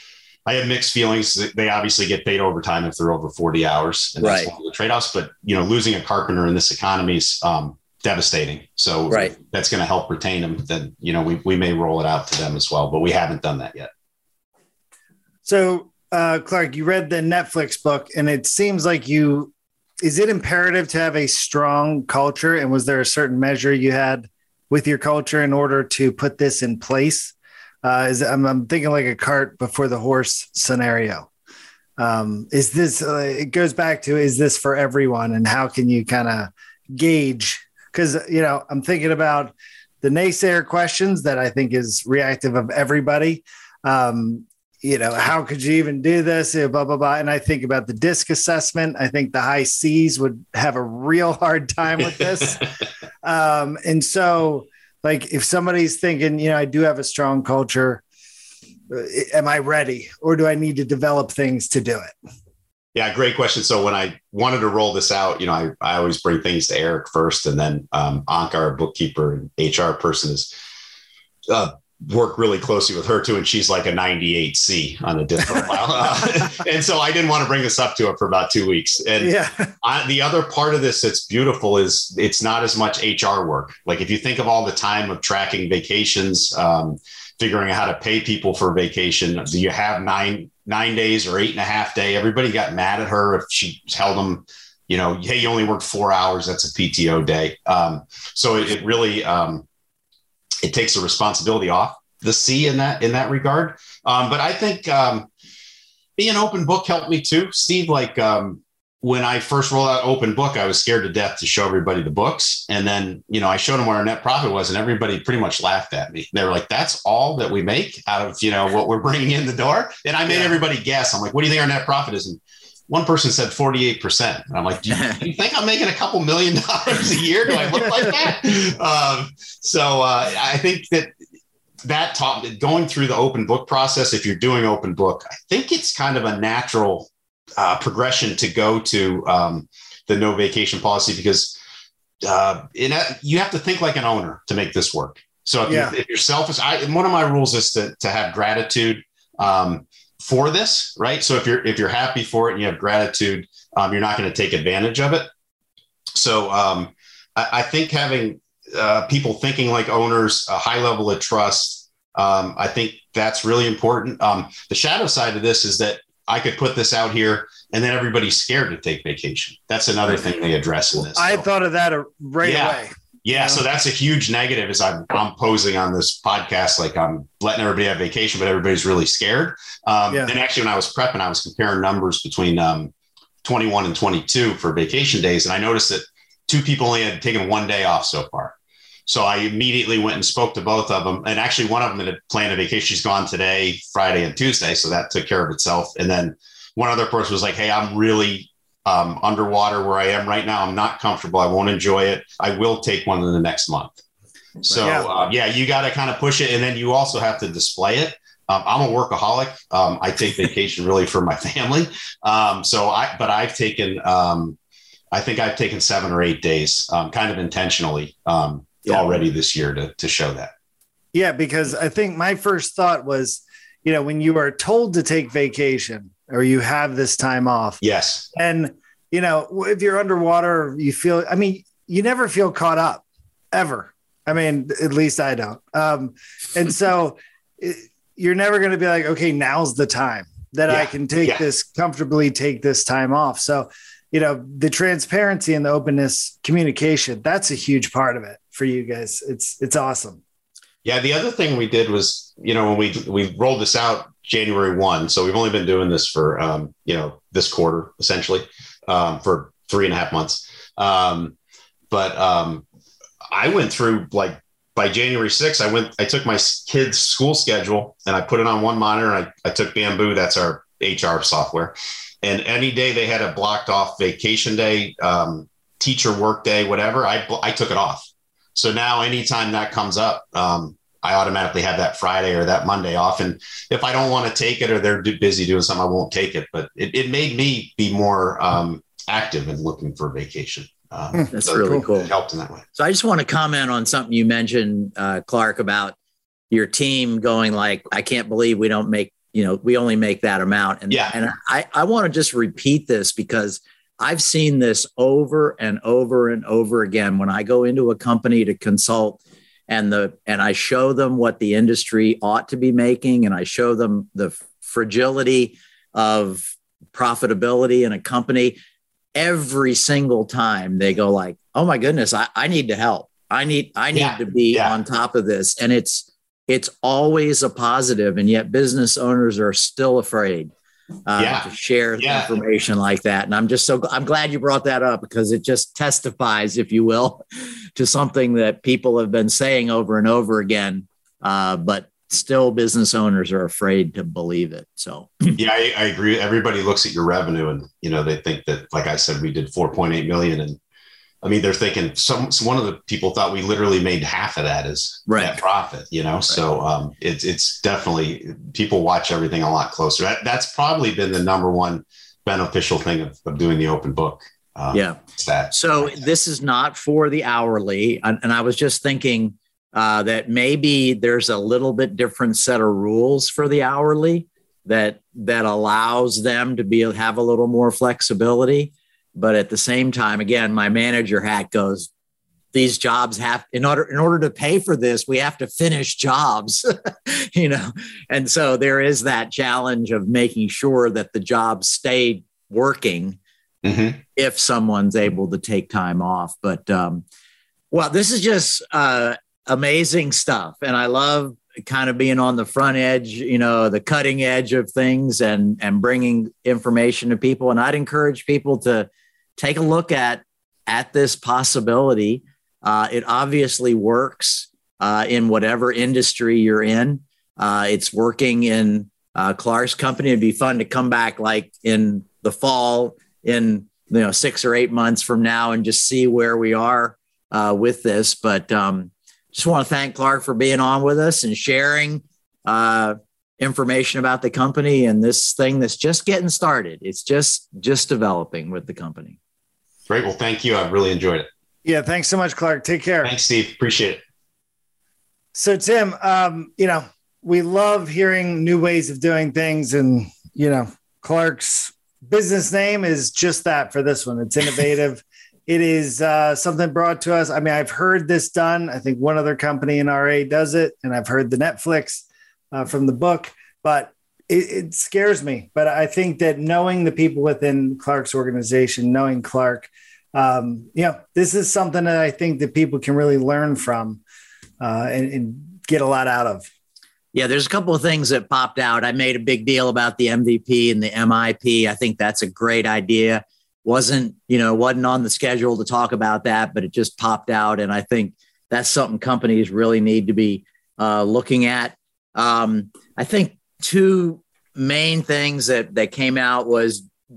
I have mixed feelings. They obviously get paid overtime if they're over 40 hours, and that's right. one of the trade-offs. But you know, losing a carpenter in this economy is um, devastating. So right. that's going to help retain them. Then you know, we we may roll it out to them as well, but we haven't done that yet. So, uh, Clark, you read the Netflix book, and it seems like you. Is it imperative to have a strong culture? And was there a certain measure you had with your culture in order to put this in place? Uh, is I'm, I'm, thinking like a cart before the horse scenario. Um, is this? Uh, it goes back to is this for everyone, and how can you kind of gauge? Because you know, I'm thinking about the naysayer questions that I think is reactive of everybody. Um, you know, how could you even do this? Blah blah blah. And I think about the disc assessment. I think the high C's would have a real hard time with this. um, and so like if somebody's thinking, you know, I do have a strong culture, uh, am I ready or do I need to develop things to do it? Yeah, great question. So when I wanted to roll this out, you know, I, I always bring things to Eric first, and then um, Anka, our bookkeeper and HR person, is uh, work really closely with her too, and she's like a 98C on the disc profile. uh, and so I didn't want to bring this up to her for about two weeks. And yeah. I, the other part of this that's beautiful is it's not as much HR work. Like if you think of all the time of tracking vacations, um, figuring out how to pay people for vacation, do you have nine nine days or eight and a half day? Everybody got mad at her if she held them. You know, hey, you only worked four hours. That's a PTO day. Um, so it, it really um, it takes the responsibility off the C in that in that regard. Um, but I think um, being open book helped me too, Steve. Like um, when I first rolled out open book, I was scared to death to show everybody the books, and then you know I showed them what our net profit was, and everybody pretty much laughed at me. They were like, "That's all that we make out of you know what we're bringing in the door," and I made yeah. everybody guess. I'm like, "What do you think our net profit is?" And one person said 48%. And I'm like, do you, do you, think I'm making a couple million dollars a year? Do I look like that? Um, so uh, I think that that taught going through the open book process. If you're doing open book, I think it's kind of a natural uh, progression to go to um, the no vacation policy because uh, in a, you have to think like an owner to make this work. So if, yeah. you, if you're selfish, I, one of my rules is to, to have gratitude. Um, for this, right? So if you're if you're happy for it and you have gratitude, um, you're not going to take advantage of it. So um, I, I, think having uh, people thinking like owners, a high level of trust, um, I think that's really important. Um, the shadow side of this is that I could put this out here and then everybody's scared to take vacation. That's another thing they address in this. I so. thought of that right yeah. away. Yeah, so that's a huge negative. Is I'm I'm posing on this podcast like I'm letting everybody have vacation, but everybody's really scared. Um, yeah. And actually, when I was prepping, I was comparing numbers between um, 21 and 22 for vacation days, and I noticed that two people only had taken one day off so far. So I immediately went and spoke to both of them, and actually one of them had planned a vacation. She's gone today, Friday, and Tuesday, so that took care of itself. And then one other person was like, "Hey, I'm really um, underwater where I am right now. I'm not comfortable. I won't enjoy it. I will take one in the next month. So yeah, uh, yeah you got to kind of push it, and then you also have to display it. Um, I'm a workaholic. Um, I take vacation really for my family. Um, so I, but I've taken um, I think I've taken seven or eight days, um, kind of intentionally um, yeah. already this year to to show that. Yeah, because I think my first thought was, you know, when you are told to take vacation or you have this time off. Yes. And you know, if you're underwater, you feel. I mean, you never feel caught up, ever. I mean, at least I don't. Um, and so. It, you're never going to be like, okay, now's the time that yeah, I can take yeah. this comfortably, take this time off. So, you know, the transparency and the openness, communication, that's a huge part of it for you guys. It's, it's awesome. Yeah. The other thing we did was, you know, when we, we rolled this out January 1, so we've only been doing this for, um, you know, this quarter essentially, um, for three and a half months. Um, but, um, I went through like by January 6th, I went, I took my kids' school schedule and I put it on one monitor. And I, I took Bamboo, that's our HR software. And any day they had a blocked off vacation day, um, teacher work day, whatever, I, I took it off. So now anytime that comes up, um, I automatically have that Friday or that Monday off. And if I don't want to take it or they're busy doing something, I won't take it. But it, it made me be more um, active in looking for vacation. Um, hmm, That's so really cool. It helped in that way. So I just want to comment on something you mentioned, uh, Clark, about your team going like, I can't believe we don't make, you know, we only make that amount. And yeah. and I, I want to just repeat this because I've seen this over and over and over again when I go into a company to consult and the and I show them what the industry ought to be making and I show them the fragility of profitability in a company every single time they go like, oh my goodness, I, I need to help. I need I need yeah. to be yeah. on top of this. And it's it's always a positive, and yet business owners are still afraid uh, yeah. to share information like that. And I'm just so I'm glad you brought that up because it just testifies, if you will, to something that people have been saying over and over again. Uh, but still business owners are afraid to believe it. So yeah, I, I, agree. Everybody looks at your revenue and you know they think that, like I said, we did 4.8 million, and I mean they're thinking some. One of the people thought we literally made half of that as right. net profit. You know, right. so um, it's it's definitely people watch everything a lot closer. That, that's probably been the number one beneficial thing of, of doing the open book. Um, yeah. That. So this is not for the hourly, and, and I was just thinking uh, that maybe there's a little bit different set of rules for the hourly that that allows them to be have a little more flexibility but at the same time again my manager hat goes these jobs have in order in order to pay for this we have to finish jobs you know and so there is that challenge of making sure that the jobs stay working mm-hmm. if someone's able to take time off but um well this is just uh amazing stuff. And I love kind of being on the front edge, you know, the cutting edge of things and and bringing information to people. And I'd encourage people to take a look at at this possibility. Uh, it obviously works uh, in whatever industry you're in. Uh, it's working in uh, Clark's company. It'd be fun to come back like in the fall, in you know six or eight months from now, and just see where we are uh, with this. But um, just want to thank Clark for being on with us and sharing uh, information about the company and this thing that's just getting started. It's just just developing with the company. Great. Well, thank you. I've really enjoyed it. Yeah. Thanks so much, Clark. Take care. Thanks, Steve. Appreciate it. So, Tim, um, you know, we love hearing new ways of doing things, and you know, Clark's business name is just that for this one. It's innovative. It is uh, something brought to us. I mean, I've heard this done. I think one other company in RA does it, and I've heard the Netflix uh, from the book, but it, it, scares me. But I think that knowing the people within Clark's organization, knowing Clark, um, you know, this is something that I think that people can really learn from uh, and, and get a lot out of. Yeah, there's a couple of things that popped out. I made a big deal about the MVP and the MIP. I think that's a great idea wasn't you know wasn't on the schedule to talk about that but it just popped out and i think that's something companies really need to be uh, looking at um, i think two main things that that came out was